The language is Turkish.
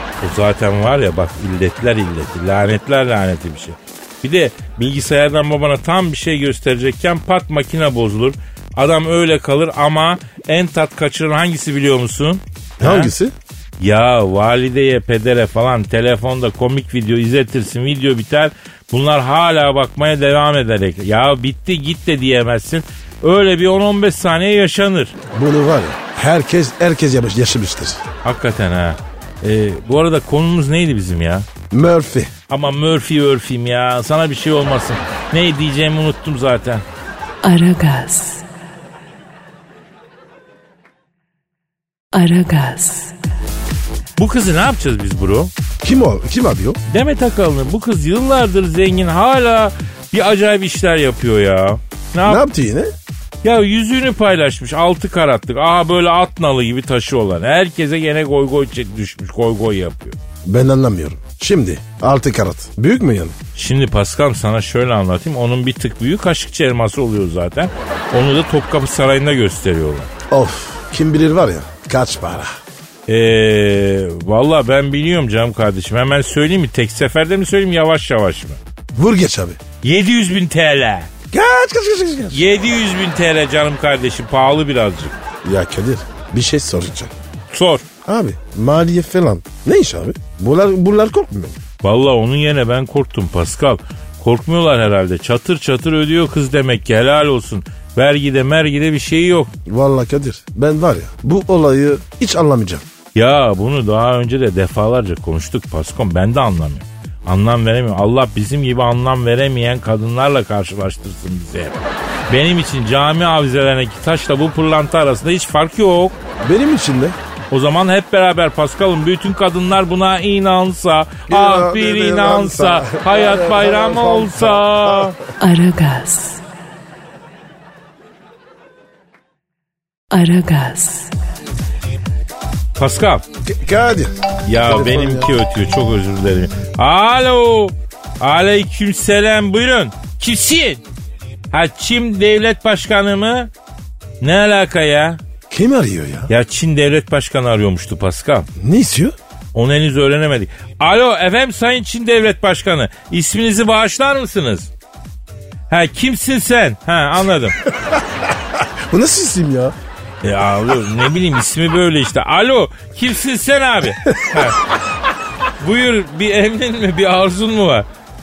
O zaten var ya bak illetler illeti, lanetler laneti bir şey. Bir de bilgisayardan babana tam bir şey gösterecekken pat makine bozulur. Adam öyle kalır ama en tat kaçıran hangisi biliyor musun? Ha? hangisi? Ya valideye, pedere falan telefonda komik video izletirsin, video biter. Bunlar hala bakmaya devam ederek. Ya bitti git de diyemezsin. Öyle bir 10-15 saniye yaşanır. Bunu var ya herkes herkes yapmış, yaşamıştır. Hakikaten ha. Ee, bu arada konumuz neydi bizim ya? Murphy. Ama Murphy Örfim ya sana bir şey olmasın. Ne diyeceğimi unuttum zaten. Aragaz. Aragaz. Bu kızı ne yapacağız biz bro? Kim o? Kim abi o? Demet Akalın bu kız yıllardır zengin hala bir acayip işler yapıyor ya. Ne, yap- Ne yaptı yine? Ya yüzüğünü paylaşmış 6 karatlık. Aha böyle at nalı gibi taşı olan. Herkese gene goy goy çe- düşmüş. Goy goy yapıyor. Ben anlamıyorum. Şimdi altı karat. Büyük mü yani? Şimdi Pascal sana şöyle anlatayım. Onun bir tık büyük kaşıkçı elması oluyor zaten. Onu da Topkapı Sarayı'nda gösteriyorlar. Of kim bilir var ya kaç para. Eee valla Ee, ben biliyorum canım kardeşim. Hemen söyleyeyim mi? Tek seferde mi söyleyeyim yavaş yavaş mı? Vur geç abi. 700 bin TL. Kaç kaç kaç kaç. kaç. 700 bin TL canım kardeşim. Pahalı birazcık. Ya Kadir bir şey soracağım. Sor. Abi maliye falan. Ne iş abi? Bunlar, bunlar korkmuyor mu? Valla onun yerine ben korktum Pascal. Korkmuyorlar herhalde. Çatır çatır ödüyor kız demek ki helal olsun. Vergide mergide bir şey yok. Vallahi Kadir ben var ya bu olayı hiç anlamayacağım. Ya bunu daha önce de defalarca konuştuk Paskom. Ben de anlamıyorum. Anlam veremiyorum. Allah bizim gibi anlam veremeyen kadınlarla karşılaştırsın bizi hep. Benim için cami avizelerindeki taşla bu pırlanta arasında hiç fark yok. Benim için de O zaman hep beraber Paskal'ım bütün kadınlar buna inansa, ah bir inansa, hayat bayram olsa. Aragaz. Aragaz. Paskal. K- Kadir. Ya Telefon benimki ötüyor çok özür dilerim. Alo. Aleyküm selam buyurun. Kimsin? Ha Çin devlet başkanı mı? Ne alaka ya? Kim arıyor ya? Ya Çin devlet başkanı arıyormuştu Pascal. Ne istiyor? Onu henüz öğrenemedik. Alo efendim sayın Çin devlet başkanı. İsminizi bağışlar mısınız? Ha kimsin sen? Ha anladım. Bu nasıl isim ya? Ya abi E, ne bileyim ismi böyle işte. Alo kimsin sen abi? Ha. Buyur bir emrin mi bir arzun mu var?